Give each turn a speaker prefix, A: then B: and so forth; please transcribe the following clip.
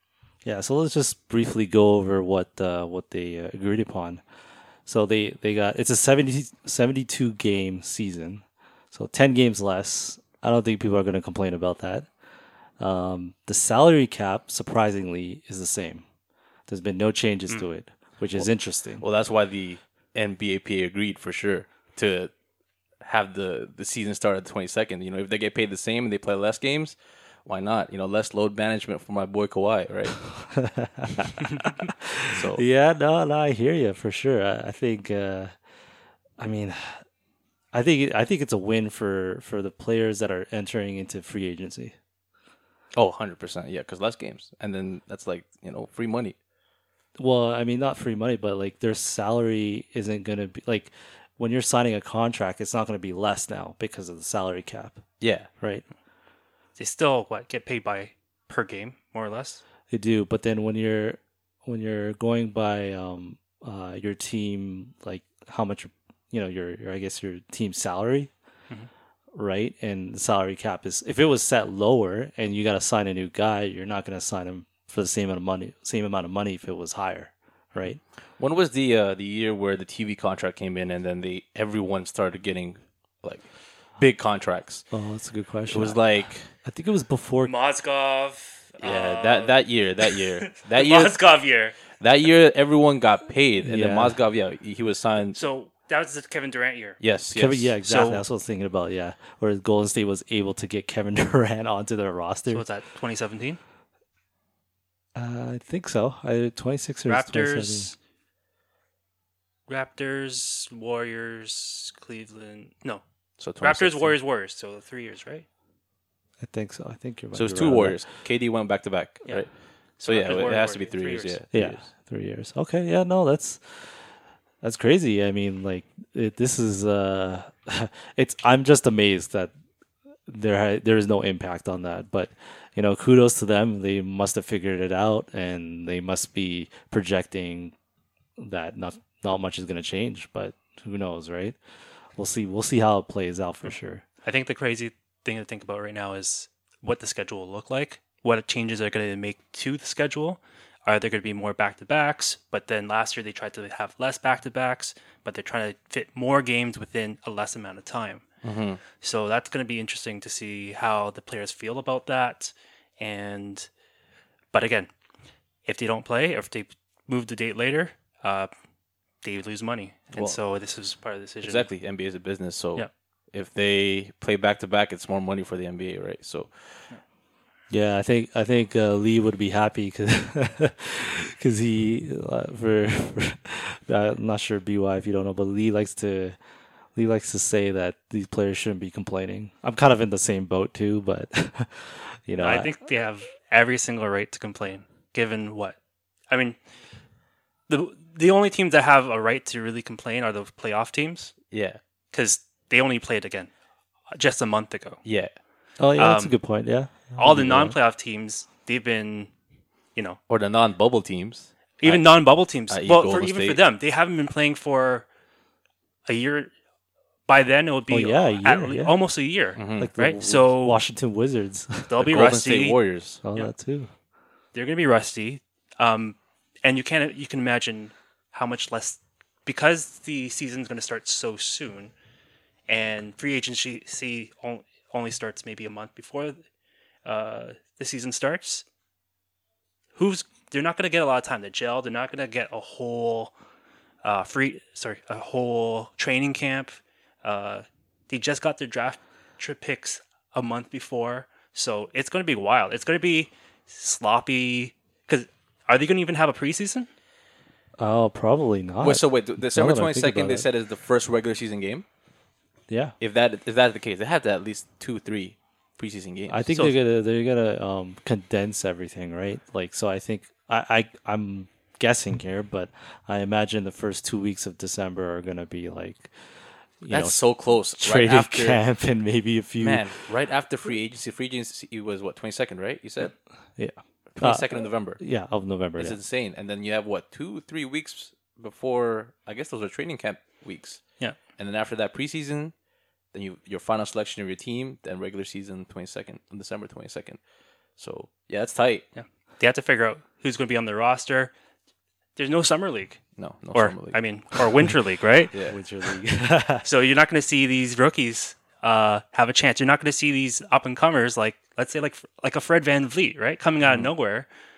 A: Yeah, so let's just briefly go over what uh, what they uh, agreed upon. So they they got it's a 70, 72 game season, so ten games less. I don't think people are going to complain about that. Um, the salary cap, surprisingly, is the same. There's been no changes to it, which is interesting.
B: Hmm. Well, that's why the NBAPA agreed for sure to have the the season start at the twenty second. You know, if they get paid the same and they play less games. Why not? You know, less load management for my boy Kawhi, right? so
A: Yeah, no, no, I hear you for sure. I, I think, uh, I mean, I think I think it's a win for for the players that are entering into free agency.
B: Oh, 100 percent, yeah, because less games, and then that's like you know free money.
A: Well, I mean, not free money, but like their salary isn't going to be like when you're signing a contract, it's not going to be less now because of the salary cap,
B: Yeah,
A: right?
C: They still what get paid by per game more or less.
A: They do, but then when you're when you're going by um uh your team, like how much you know your, your I guess your team salary, right? And the salary cap is if it was set lower and you got to sign a new guy, you're not going to sign him for the same amount of money, same amount of money if it was higher, right?
B: when was the uh, the year where the TV contract came in, and then they everyone started getting like big contracts?
A: Oh, that's a good
B: It
A: question.
B: was like
A: I think it was before
C: Mozgov.
B: yeah,
C: uh,
B: that that year, that year, that
C: the
B: year,
C: Mozgov year.
B: that year, everyone got paid, and
A: Yeah.
B: then Mozgov, yeah, he was signed.
C: So that was the Kevin Durant year.
B: Yes, yes.
A: Kevin, yeah, exactly.
C: So-
A: That's what I was thinking about. Yeah, where Golden State was able to get Kevin Durant onto their roster.
C: So what's that? 2017
A: uh, I think so. I twenty six or
C: Raptors. Raptors, Warriors, Cleveland. No,
B: So
C: Raptors,
B: 2016.
C: Warriors, Warriors. So the three years, right?
A: I think so. I think you're.
B: So it was
A: you're
B: two
A: right on that.
B: Warriors. KD went back to back,
C: Yeah.
B: right? So yeah,
C: Raptors,
B: it
C: Warriors,
B: has to be
C: Warriors,
B: three,
C: three
B: years.
C: years.
B: Yeah, three
A: Yeah,
B: years.
A: three years. Okay, yeah, no, that's that's crazy. I mean, like it, this is uh, it's. I'm just amazed that there ha- there is no impact on that. But you know, kudos to them. They must have figured it out, and they must be projecting that not not much is going to change. But who knows, right? We'll see. We'll see how it plays out for sure.
C: I think the crazy thing to think about right now is what the schedule will look like, what changes are going to make to the schedule, are there going to be more back to backs? But then last year they tried to have less back to backs, but they're trying to fit more games within a less amount of time.
B: Mm-hmm.
C: So that's going to be interesting to see how the players feel about that. And, but again, if they don't play or if they move the date later, uh, they lose money. And
B: Well,
C: so this is part of the decision.
B: Exactly. NBA is a business, so
C: Yeah.
B: if they play back to back, it's more money for the NBA, right? So
A: Yeah, I think I think uh, Lee would be happy because he uh, for, for- I'm not sure by if you don't know, but Lee likes to Lee likes to say that these players shouldn't be complaining. I'm kind of in the same boat too, but you know,
C: I think they have every single right to complain, given what. I mean, the the only teams that have a right to really complain are the playoff teams
B: yeah,
C: because they only played again uh, just a month ago.
B: yeah,
A: oh yeah, that's
C: um,
A: a good point. Yeah,
C: All the
A: Oh, Yeah.
C: non-playoff teams, they've been, you know,
B: or the non-bubble teams.
C: even non-bubble teams.
B: i.e.
C: well, for,
B: Golden
C: even for
B: State.
C: them, they haven't been playing for a year. By then, it would be
A: Oh, yeah, a
C: at
A: year,
C: le-
A: yeah. Mm-hmm.
C: almost a year,
B: Mhm.
A: like the
C: right?
A: W-
C: So
A: Washington Wizards,
C: they'll
B: The
C: be
B: Golden
C: rusty.
B: State Warriors.
A: all
C: Yeah.
A: that too.
C: they're going to be rusty. Um, and you can you can imagine how much less because the season's going to start so soon, and free agency see on- only starts maybe a month before uh, the season starts. Who's they're not going to get a lot of time to gel. They're not going to get a whole uh, free sorry a whole training camp. Uh, they just got their draft tri- picks a month before, so it's going to be wild. It's going to be sloppy. Because are they going to even have a preseason?
A: Oh, probably not.
B: Wait, so wait, th- December
A: that I
B: twenty
A: think
B: second,
A: about
B: they
A: it.
B: said is the first regular season game.
A: yeah,
B: If that if that's the case, they have to at least two, three preseason games.
A: I think
C: So-
A: they're gonna they're gonna um, condense everything, right? Like, so I think I, I I'm guessing here, but I imagine the first two weeks of December are gonna be like you
B: that's
A: know
B: so close.
A: trading
B: right after,
A: camp and maybe a few
B: man, right after free agency. Free agency was what twenty second, right? You said
A: yeah Uh,
B: twenty second of November.
A: yeah of November.
B: It's
A: Yeah.
B: insane. And then you have what two, three weeks before? I guess those are training camp weeks.
C: Yeah.
B: And then after that preseason, then you your final selection of your team, then regular season twenty second, December twenty second. So yeah, it's tight.
C: They have to figure out who's going to be on the roster. There's no summer league,
B: No, no
C: or
B: summer league.
C: I mean, or winter league, right?
B: yeah.
A: Winter League.
C: So you're not going to see these rookies uh, have a chance. You're not going to see these up and comers like let's say like like a Fred Van Vliet, right, coming
B: Mm-hmm.
C: out of nowhere